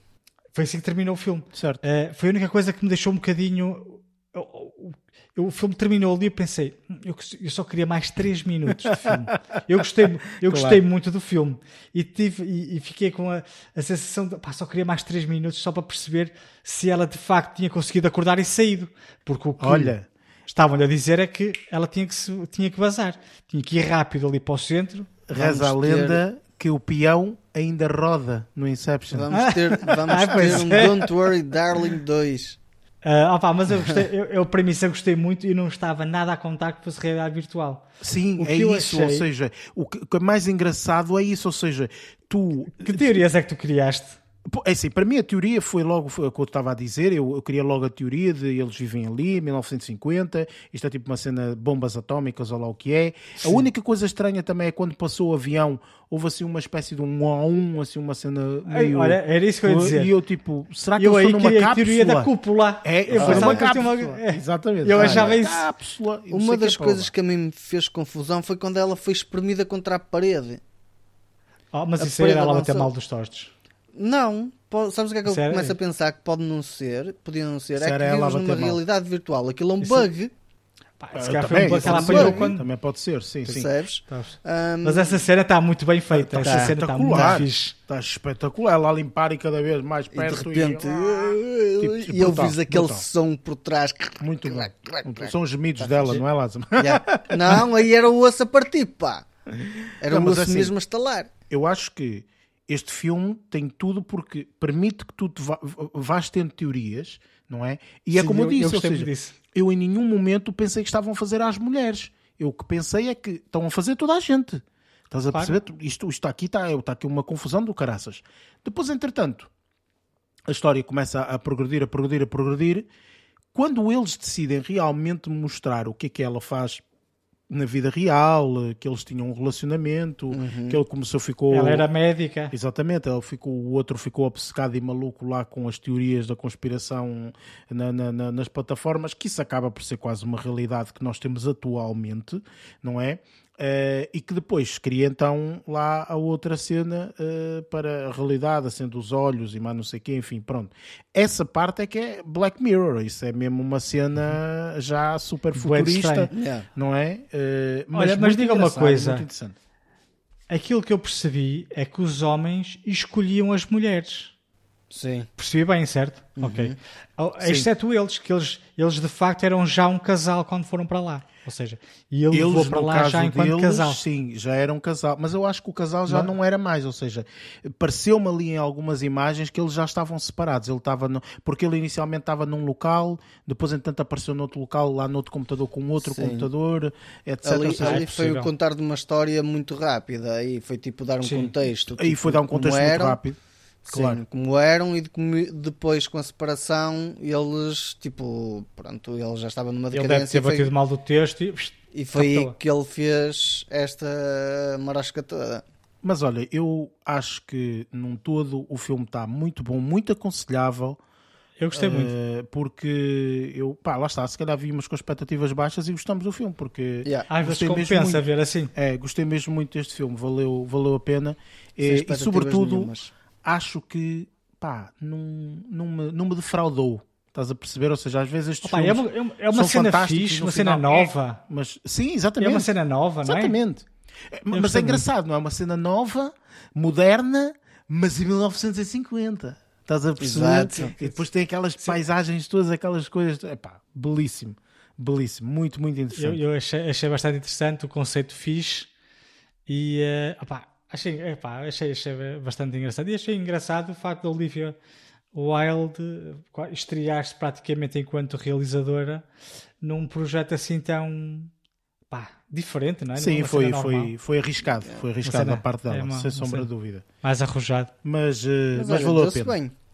Foi assim que terminou o filme. Certo. Eh, foi a única coisa que me deixou um bocadinho. eu- eu- o filme terminou ali e pensei, "Hum, eu, eu só queria mais 3 minutos de filme. Eu gostei, eu gostei muito do filme e, tive, e, e fiquei com a, a sensação de pá, só queria mais 3 minutos só para perceber se ela de facto tinha conseguido acordar e saído. Porque o que Olha. estavam-lhe a dizer é que ela tinha que, se- tinha que vazar, tinha que ir rápido ali para o centro. Reza a Vamos ter- lenda que o peão ainda roda no Inception. Vamos ter, vamos Ah, ter um é. Don't Worry Darling 2. Ah, opá, mas eu gostei, eu, eu, a premissa gostei muito e não estava nada a contar que fosse realidade virtual. Sim, O é isso. achei- Ou seja, o que, o que é mais engraçado é isso. Ou seja, tu. Que teorias é que tu criaste? É assim, para mim a teoria foi logo foi o que eu estava a dizer. Eu, eu queria logo a teoria de eles vivem ali, 1950. Isto é tipo uma cena de bombas atómicas ou lá o que é. A única coisa estranha também é quando passou o avião, houve assim uma espécie de um a um, assim uma cena Ei, meio. olha, era isso que eu ia dizer. E eu tipo, será que eu aí estão numa queria a cápsula? teoria da cúpula. É, eu foi pensava numa cápsula. uma- é. Exatamente. Eu Ah, achava é isso. cápsula, Uma o que das é, coisas que a mim me fez confusão foi quando ela foi espremida contra a parede. Oh, mas A isso aí era ela bater avançou. mal dos tostos. Não, po- sabes o que é que eu Sério? começo a pensar que pode não ser? Podia não ser. Se é que vivemos numa mal. realidade virtual. Aquilo é um Isso- bug, Pá, Ah, se calhar foi também, um bug que ela isso apanhou quando. Também pode ser, sim, sim. percebes? Tá. Ahm, Mas essa cena está muito bem feita. Está Essa cena está muito fixe. Está espetacular. Ela a limpar e cada vez mais e de perto. repente. Tipo, e eu brutal, fiz aquele brutal. som por trás. Muito bom. Muito- São os gemidos dela, não é, Lázaro? Yeah. Não, aí era o osso a partir, pá. Era Não, o osso assim- mesmo a estalar. Eu acho que este filme tem tudo porque permite que tu te vá- vás tendo teorias, não é? E é Sim, como eu, eu- disse, eu ou seja, disso. eu em nenhum momento pensei que estavam a fazer às mulheres. Eu o que pensei é que estão a fazer toda a gente. Estás a Claro. perceber? Isto, isto aqui está, está aqui uma confusão do caraças. Depois, entretanto, a história começa a progredir, a progredir, a progredir. Quando eles decidem realmente mostrar o que é que ela faz na vida real, que eles tinham um relacionamento, que ele começou, ficou. Ela era médica. Exatamente, ele ficou, o outro ficou obcecado e maluco lá com as teorias da conspiração na- na- na- nas plataformas, que isso acaba por ser quase uma realidade que nós temos atualmente, não é? Eh, e que depois cria então lá a outra cena eh, para a realidade, acende os olhos e mais não sei o quê, enfim, pronto. Essa parte é que é Black Mirror, isso é mesmo uma cena já super futurista. Yeah. não é? Olha, mas muito diga uma coisa. muito interessante. Aquilo que eu percebi é que os homens escolhiam as mulheres. Sim. Percebi bem, certo? Ok. Oh, Exceto eles, que eles, eles de facto eram já um casal quando foram para lá. Ou seja, e ele levou Eles, para no lá já enquanto deles, casal. sim, já era um casal. Mas eu acho que o casal já Não? não, era mais. Ou seja, pareceu-me ali em algumas imagens que eles já estavam separados. Ele estava no... Porque ele inicialmente estava num local, depois, entanto, apareceu noutro local, lá noutro computador com outro Sim. computador, etc. Ali, seja, ali é foi o contar de uma história muito rápida. Aí foi tipo dar um Sim. contexto. aí tipo, foi dar um contexto muito rápido. Sim, Claro. como eram e de como depois com a separação eles, tipo, pronto, ele já estava numa Ele deve decadência ter e foi, batido mal do texto e... e foi aí que ele fez esta marosca toda. Mas olha, eu acho que num todo o filme está muito bom, muito aconselhável. Eu gostei muito. eh, porque eu, pá, lá está, se calhar vimos com expectativas baixas e gostamos do filme, porque Yeah. Às vezes gostei mesmo compensa muito. ver assim. É, gostei mesmo muito deste filme, valeu, valeu a pena. E expectativas sobretudo, nenhumas. Acho que pá, não, não, me, não me defraudou. Estás a perceber? Ou seja, às vezes estes Opa, é filmes uma, é uma- é uma cena fixe, uma cena final- nova. Mas sim, É exatamente. uma cena nova, não é? Exatamente. É, Mas é engraçado, não é? Uma cena nova, moderna, mas em 1950. Estás a perceber? Exato. E depois tem aquelas paisagens todas, aquelas coisas. Epá, belíssimo. Belíssimo. Muito, muito Eu, interessante. eu achei, achei bastante interessante o conceito fixe e eh, opá, achei, epá, achei, achei bastante engraçado. E achei engraçado o facto da Olivia Wilde estrear-se praticamente enquanto realizadora num projeto assim tão pá, diferente, não é? Sim, foi, foi, foi arriscado. Foi arriscado da parte dela, é uma- sem sombra de dúvida. mais arrojado. Mas, eh, Mas, mas olha, valeu a pena. bem.